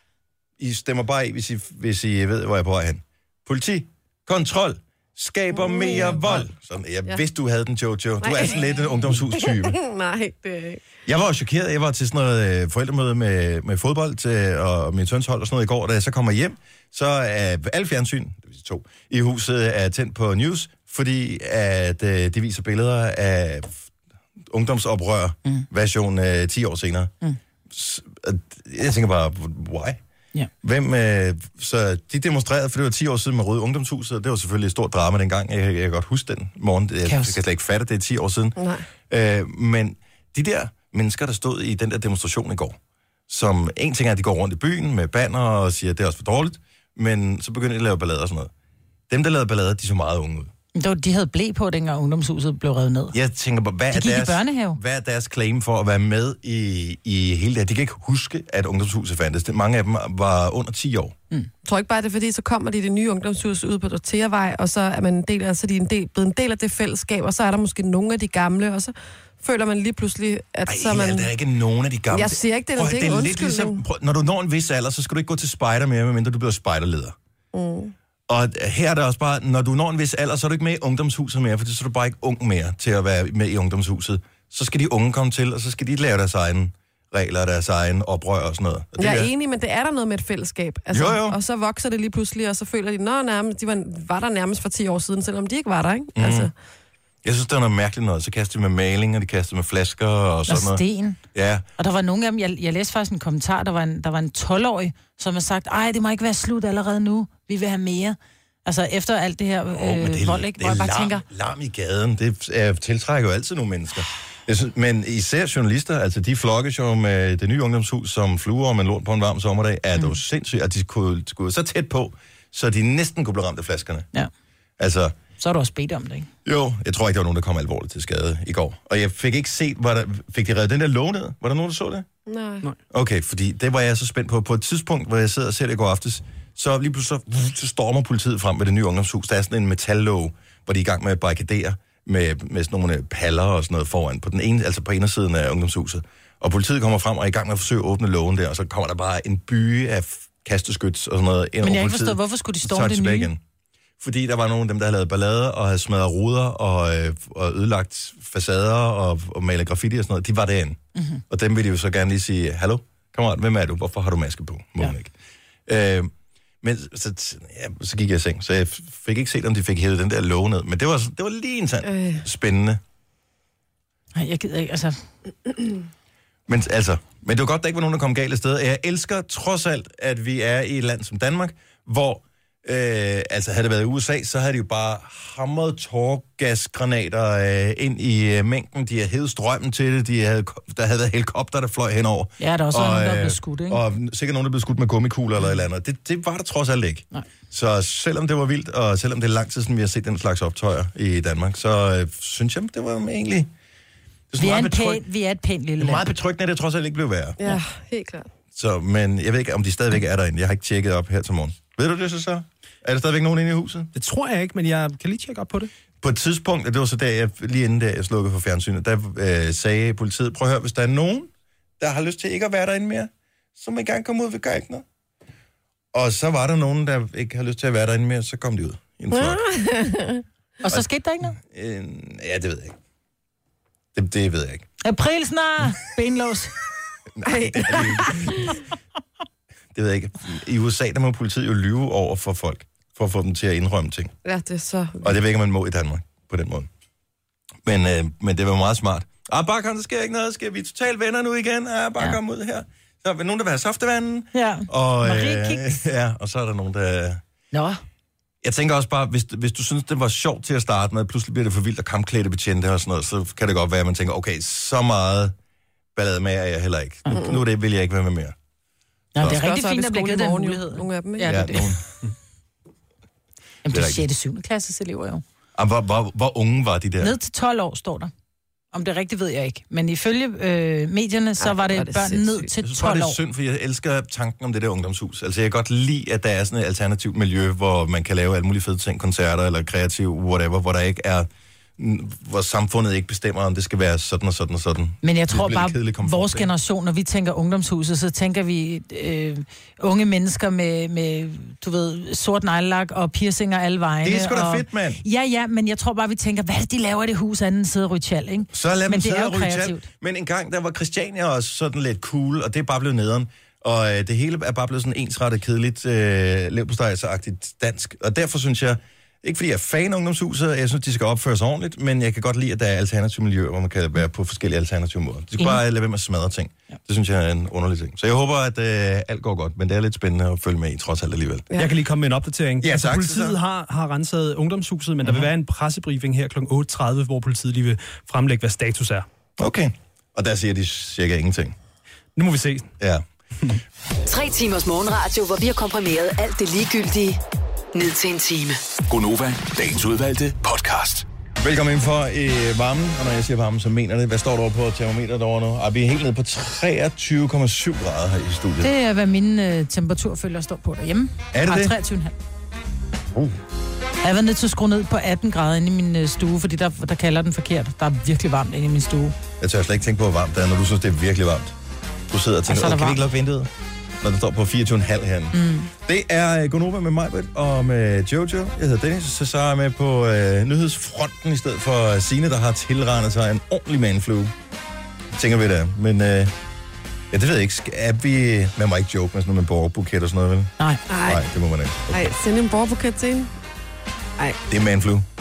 I stemmer bare i, hvis I, hvis I ved, hvor jeg er på vej hen. Politi, kontrol, skaber mere vold. Sådan, jeg ja. vidste, du havde den, Jojo. Du er sådan lidt en ungdomshus-type. Nej, det er ikke. Jeg var jo chokeret. Jeg var til sådan noget øh, forældremøde med, med fodbold til, og min søns hold og sådan noget i går. Da jeg så kommer hjem, så er alle fjernsyn, det vil sige to, i huset er tændt på news, fordi at øh, det viser billeder af ungdomsoprør mm. version øh, 10 år senere. Mm. S- og jeg tænker bare, why? Ja. Hvem, øh, så de demonstrerede, for det var 10 år siden med Røde Ungdomshuset, og det var selvfølgelig et stort drama dengang. Jeg, jeg kan godt huske den morgen. Jeg, jeg kan Kaos. slet ikke fatte, at det er 10 år siden. Øh, men de der mennesker, der stod i den der demonstration i går, som en ting er, at de går rundt i byen med banner og siger, at det er også for dårligt, men så begynder de at lave ballader og sådan noget. Dem, der lavede ballader, de så meget unge ud. Men det var- De havde blæ på, dengang ungdomshuset blev revet ned. Jeg tænker på, hvad, De gik i er, deres, børnehave. hvad er deres claim for at være med i, i hele det her? De kan ikke huske, at ungdomshuset fandtes. Det- Mange af dem var under 10 år. Jeg tror ikke bare, det er fordi, så kommer de i det nye ungdomshus ude på Dorteavej, og så er man en del af, så er de en del, blevet en del af det fællesskab, og så er der måske nogle af de gamle, og så føler man lige pludselig, at Ej, så er man... man... der er ikke nogen af de gamle. Jeg siger ikke, det er- Prøv at det er høre, ikke lidt ligesom- undskyldning. prøv, når du når en vis alder, så skal du ikke gå til spejder mere, medmindre du bliver spejderleder. Mm. Og øh, her er det også bare, når du når en vis alder, så er du ikke med i ungdomshuset mere, for så er du bare ikke ung mere til at være med i ungdomshuset. Så skal de unge komme til, og så skal de lave deres egne regler, deres egen oprør og sådan noget. Og det Jeg er bliver- enig, men det er der noget med et fællesskab. Altså, Jo, jo. Og så vokser det lige pludselig, og så føler de, at de var, var der nærmest for 10 år siden, selvom de ikke var der. Ikke? Mm. Altså, Jeg synes, det var noget mærkeligt noget. Så kastede de med maling, og de kastede med flasker og Og sådan noget. sten. Ja, Og der var nogle af dem, jeg, jeg læste faktisk en kommentar, der var en, der var en 12-årig, som har sagt, ej, det må ikke være slut allerede nu, vi vil have mere. Altså efter alt det her Åh, øh, men det, er- vold, ikke? det Hvor er jeg bare larm, tænker, larm i gaden. Det øh, tiltrækker jo altid nogle mennesker. Jeg synes, men især journalister, altså de flokkes jo med det nye ungdomshus, som fluer om en lort på en varm sommerdag, er mm. dog sindssygt, at de skulle, skulle så tæt på, så de næsten kunne blive ramt af flaskerne. ja, Altså, så er du også bedt om det, ikke? jo, jeg tror ikke, der var nogen, der kom alvorligt til skade i går. Og jeg fik ikke set, var der, fik de reddet den der låge ned? Var der nogen, der så det? Nej. Okay, fordi det var jeg så spændt på. På et tidspunkt, hvor jeg sidder og ser det i går aftes, så lige pludselig så, så stormer politiet frem ved det nye ungdomshus. Der er sådan en metallåge, hvor de er i gang med at barrikadere med, med sådan nogle øh, paller og sådan noget foran, på den ene, altså på indersiden af ungdomshuset. Og politiet kommer frem og er i gang med at forsøge at åbne lågen der, og så kommer der bare en byge af f- kasteskyts og sådan noget ind Men over jeg har ikke politiet. forstået, hvorfor skulle de Så tager storme det tilbage nye? Fordi der var nogle af dem, der havde lavet ballade og havde smadret ruder og, øh, og ødelagt facader og, og malet graffiti og sådan noget. De var derinde. Mm-hmm. Og dem ville de jo så gerne lige sige, hallo, kammerat, hvem er du? Hvorfor har du maske på? Må ja. ikke. Øh, men så, ja, så gik jeg i seng, så jeg f- fik ikke set, om de fik hævet den der låge ned. Men det var, det var lige en sådan øh. Øh. spændende. Nej, jeg gider ikke, altså... Men, altså, men det var godt, der ikke var nogen, der kom galt af sted. Jeg elsker trods alt, at vi er i et land som Danmark, hvor, øh, altså havde det været i USA, så havde de jo bare hamret tårgasgranater øh, ind i øh, mængden. De havde hævet strømmen til det. De havde, der havde været helikopter, der fløj henover. Ja, der er også nogen, der er øh, blevet skudt, ikke? Og sikkert nogen, der blev skudt med gummikugler eller et eller andet. Det, det var der trods alt ikke. Nej. Så selvom det var vildt, og selvom det er lang tid siden, vi har set den slags optøjer i Danmark, så øh, synes jeg, det var egentlig... Det sådan Vi er, meget en betryg- pæn, vi er et pænt lille det er meget land. betryggende, at det trods alt ikke blev værre. Ja, helt klart. Så, men jeg ved ikke, om de stadigvæk er derinde. Jeg har ikke tjekket op her til morgen. Ved du det så så? Er der stadigvæk nogen inde i huset? Det tror jeg ikke, men jeg kan lige tjekke op på det. På et tidspunkt, og det var så der, jeg, lige inden der, jeg slukkede for fjernsynet, der øh, sagde politiet, prøv at høre, hvis der er nogen, der har lyst til ikke at være derinde mere, så må I gerne komme ud, vi gør ikke noget. Og så var der nogen, der ikke har lyst til at være derinde mere, så kom de ud. i En flok. Og så skete der ikke noget. Øh, ja, det ved jeg ikke. Det, det ved jeg ikke. April snart! Benlås. Nej, det er det ikke. Det ved jeg ikke. I USA, der må politiet jo lyve over for folk, for at få dem til at indrømme ting. Ja, det er så... Og det ved jeg ikke, om man må i Danmark på den måde. Men, øh, men det var meget smart. Ah, bare kom, der sker ikke noget. Skal vi totalt venner nu igen? Ah, bare ja. Ja. kom ud her. Så er der nogen, der vil have saftevanden. Ja. Og, øh, Marie Kiks. ja, og så er der nogen, der... Nå, Jeg tænker også bare, hvis, hvis du synes, det var sjovt til at starte med, pludselig bliver det for vildt at kampklæde betjente og sådan noget, så kan det godt være, at man tænker, okay, så meget ballade med er jeg heller ikke. Nu, nu er det, vil jeg ikke være med mere. Nå det Skal er rigtig også op i fint, at skole bliver givet i den morgen, jo, mulighed. Nogle af dem, ikke? Ja, Ja. det er det. nogen. Jamen, Det det er er rigtigt. 6. 7. klasses elever jo. Ah, hvor, hvor, hvor unge var de der? Ned til 12 år står der. Om det er rigtigt, ved jeg ikke. Men ifølge øh, medierne, så Ej, var hvor er det det børn ned sindssygt. til Jeg tror, 12 det år. er synd, for jeg elsker tanken om det der ungdomshus. Altså, jeg kan godt lide, at der er sådan et alternativt miljø, hvor man kan lave alle mulige fede ting, koncerter eller kreativ, whatever, hvor der ikke er mm, hvor samfundet ikke bestemmer, om det skal være sådan og sådan og sådan. Men jeg tror bliver en kedelig bare, komfort, vores ikke? generation, når vi tænker ungdomshuset, så tænker vi øh, unge mennesker med, med, du ved, sort neglelak og piercinger alle vejen. Det er sgu da og... fedt, mand. Ja, ja, men jeg tror bare, vi tænker, hvad er det, de laver i det hus anden side af Rytjal, ikke? Så lad Men dem det er sidde jo og ryge tjal. kreativt. Men en gang, der var Christiania også sådan lidt cool, og det er bare blevet nederen. Og øh, det hele er bare blevet sådan ensrettet, kedeligt, øh, levpostejsagtigt dansk. Og derfor synes jeg, ikke fordi jeg er fan af ungdomshuset, jeg synes, de skal opføre sig ordentligt, men jeg kan godt lide, at der er alternative miljøer, hvor man kan være på forskellige alternative måder. De skal bare lade være med at smadre ting. Ja. Det synes jeg er en underlig ting. Så jeg håber, at øh, alt går godt, men det er lidt spændende at følge med i, trods alt alligevel. Ja. Jeg kan lige komme med en opdatering. Altså, Ja, tak, Cesar. politiet har, har renset ungdomshuset, men der Mhm. vil være en pressebriefing her kl. 8.30, hvor politiet lige vil fremlægge, hvad status er. Okay. Og der siger de cirka ingenting. Nu må vi se. Ja. Tre timers morgenradio, hvor vi har komprimeret alt det ligegyldige ned til en time. Gonova, dagens udvalgte podcast. Velkommen ind for øh, varmen, og når jeg siger varmen, så mener det. Hvad står der over på termometeret derovre nu? Ej, vi er helt nede på 23,7 grader her i studiet. Det er, hvad mine øh, temperaturfølger står på derhjemme. Er det Ej, det? 23,5. Uh. Jeg var nødt til at skrue ned på 18 grader inde i min øh, stue, fordi der, der kalder den forkert. Der er virkelig varmt inde i min stue. Jeg tør slet ikke tænke på, hvor varmt det er, når du synes, det er virkelig varmt. Du sidder og tænker, så er "Åh, der kan vi varmt." ikke lukke vinduet? Når det står på 24,5 herinde. Mm. Det er øh, Gonova med mig, og med Jojo. Jeg hedder Dennis, så så er jeg med på øh, nyhedsfronten i stedet for Sine, der har tilregnet sig en ordentlig manflue. Tænker vi da. Men øh, ja, det ved jeg ikke. Skal- Er vi... Man må ikke joke med sådan noget med borgerbuket og sådan noget, vel? Nej. Ej, Nej, det må man ikke. ej, send en borgerbuket til hende. Det er manflu.